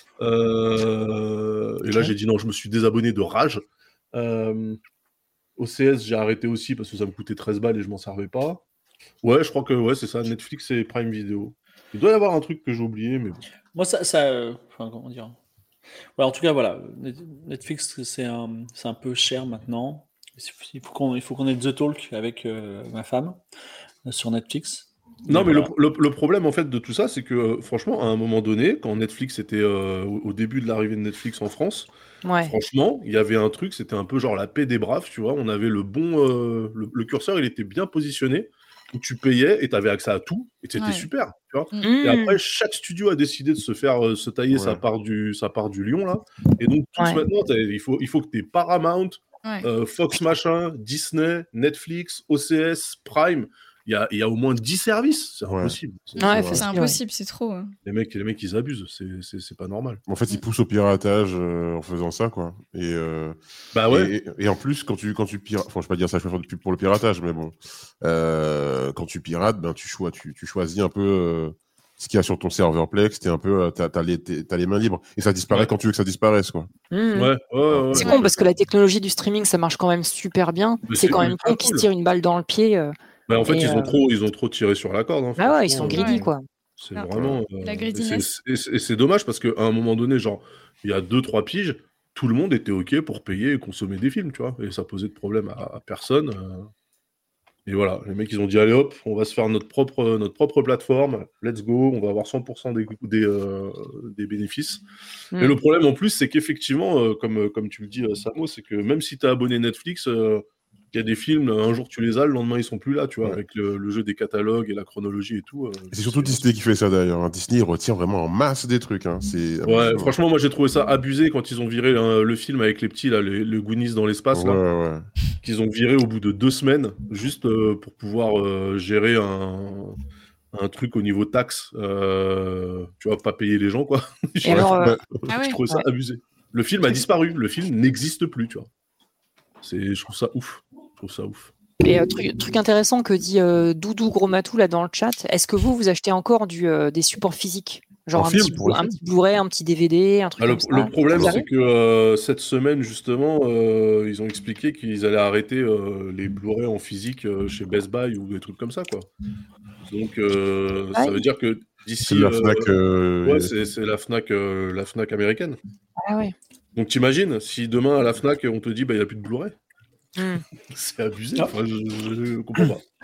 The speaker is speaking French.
Euh, Et là, Ok. j'ai dit non, je me suis désabonné de rage. Euh, OCS, j'ai arrêté aussi parce que ça me coûtait 13 balles et je m'en servais pas. Ouais, je crois que ouais, c'est ça, Netflix et Prime Video. Il doit y avoir un truc que j'ai oublié, mais bon. Moi, ça. ça euh, enfin, comment dire Ouais, En tout cas, voilà. Net- Netflix, c'est un, c'est un peu cher maintenant. Il faut- il faut qu'on il faut qu'on ait The Talk avec euh, ma femme euh, sur Netflix. Non, mais le, voilà. le- le problème en fait de tout ça, c'est que euh, franchement, à un moment donné, quand Netflix était euh, au au début de l'arrivée de Netflix en France, Ouais. franchement, il y avait un truc, c'était un peu genre la paix des braves, tu vois. On avait le bon, euh, le, le curseur, il était bien positionné où tu payais et t'avais accès à tout et c'était Ouais. super, tu vois. Hmm. Et après, chaque studio a décidé de se faire euh, se tailler Ouais. sa, part du, sa part du lion, là. Et donc, tous Ouais. maintenant, t'as- il faut, il faut que tu Paramount, Ouais. euh, Fox Machin, Disney, Netflix, OCS, Prime. Il y a, il y a au moins 10 services. C'est Ouais. impossible. C'est- Ouais, c'est- faut C'est Ouais. impossible, c'est trop. hein. les, mecs, les mecs, ils abusent. C'est- C'est c'est pas normal. En fait, ils poussent au piratage euh, en faisant ça, quoi. Et, euh, Bah ouais. Et, et- et en plus, quand tu, quand tu pirates, enfin, je vais pas dire ça, je vais faire de pub pour le piratage, mais bon, Euh, quand tu pirates, ben, tu, choi- tu, tu choisis un peu euh, ce qu'il y a sur ton serveur Plex, t'es un peu, euh, t'as, t'as les, t'es- t'as les mains libres, et ça disparaît Ouais. quand tu veux que ça disparaisse, quoi. Hmm. Ouais, ouais, ouais, C'est ouais. con parce que la technologie du streaming, ça marche quand même super bien. Mais C'est c'est quand même ultra con qu'ils se cool. tirent une balle dans le pied. euh. Bah, en fait, Et, ils, euh, ont trop, ils ont trop tiré sur la corde. hein, Ah ouais, ils sont franchement, euh, greedy quoi. C'est Ah. vraiment. euh, La et greediness. c'est- Et c'est- et c'est dommage parce qu'à un moment donné, genre, il y a 2-3 piges, tout le monde était OK pour payer et consommer des films, tu vois. Et ça posait de problème à, à personne. euh. Et voilà, les mecs, ils ont dit allez hop, on va se faire notre propre, euh, notre propre plateforme, let's go, on va avoir 100% des, des, euh, des bénéfices. Mm. Et le problème en plus, c'est qu'effectivement, euh, comme, euh, comme tu le dis, euh, Samo, c'est que même si tu as abonné Netflix, euh, il y a des films, un jour tu les as, le lendemain ils sont plus là, tu vois, Ouais. avec le, le jeu des catalogues et la chronologie et tout. euh, Et c'est surtout Disney qui fait ça, d'ailleurs. hein. Disney, il retire vraiment en masse des trucs, hein. C'est, Ouais, franchement, moi j'ai trouvé ça abusé quand ils ont viré euh, le film avec les petits, là, les- le Goonies dans l'espace, Ouais, là, ouais. qu'ils ont viré au bout de deux semaines, juste euh, pour pouvoir euh, gérer un, un truc au niveau taxe. euh, tu vois, pas payer les gens, quoi. Et alors, euh, Bah, Ah Je ouais. trouvais ça Ouais. abusé. Le film a disparu, le film n'existe plus, tu vois. C'est, je trouve ça ouf. Je trouve ça ouf. Et euh, truc, truc intéressant que dit euh, Doudou Gros Matou là dans le chat, est-ce que vous vous achetez encore du, euh, des supports physiques Genre En un, film, petit, pour le un film. petit Blu-ray, un petit DVD, un truc Ah, le, comme le ça problème, Vous c'est avez que euh, cette semaine, justement, euh, ils ont expliqué qu'ils allaient arrêter euh, les Blu-ray en physique euh, chez Best Buy ou des trucs comme ça, quoi. Donc, euh, ça Buy veut dire que d'ici. c'est de la euh, Fnac, euh, ouais, c'est c'est la Fnac, euh, la Fnac américaine. Ah ouais. Donc, t'imagines, si demain à la Fnac, on te dit, bah, il n'y a plus de Blu-ray. Hmm. C'est abusé. Ah. Enfin, je, je comprends pas.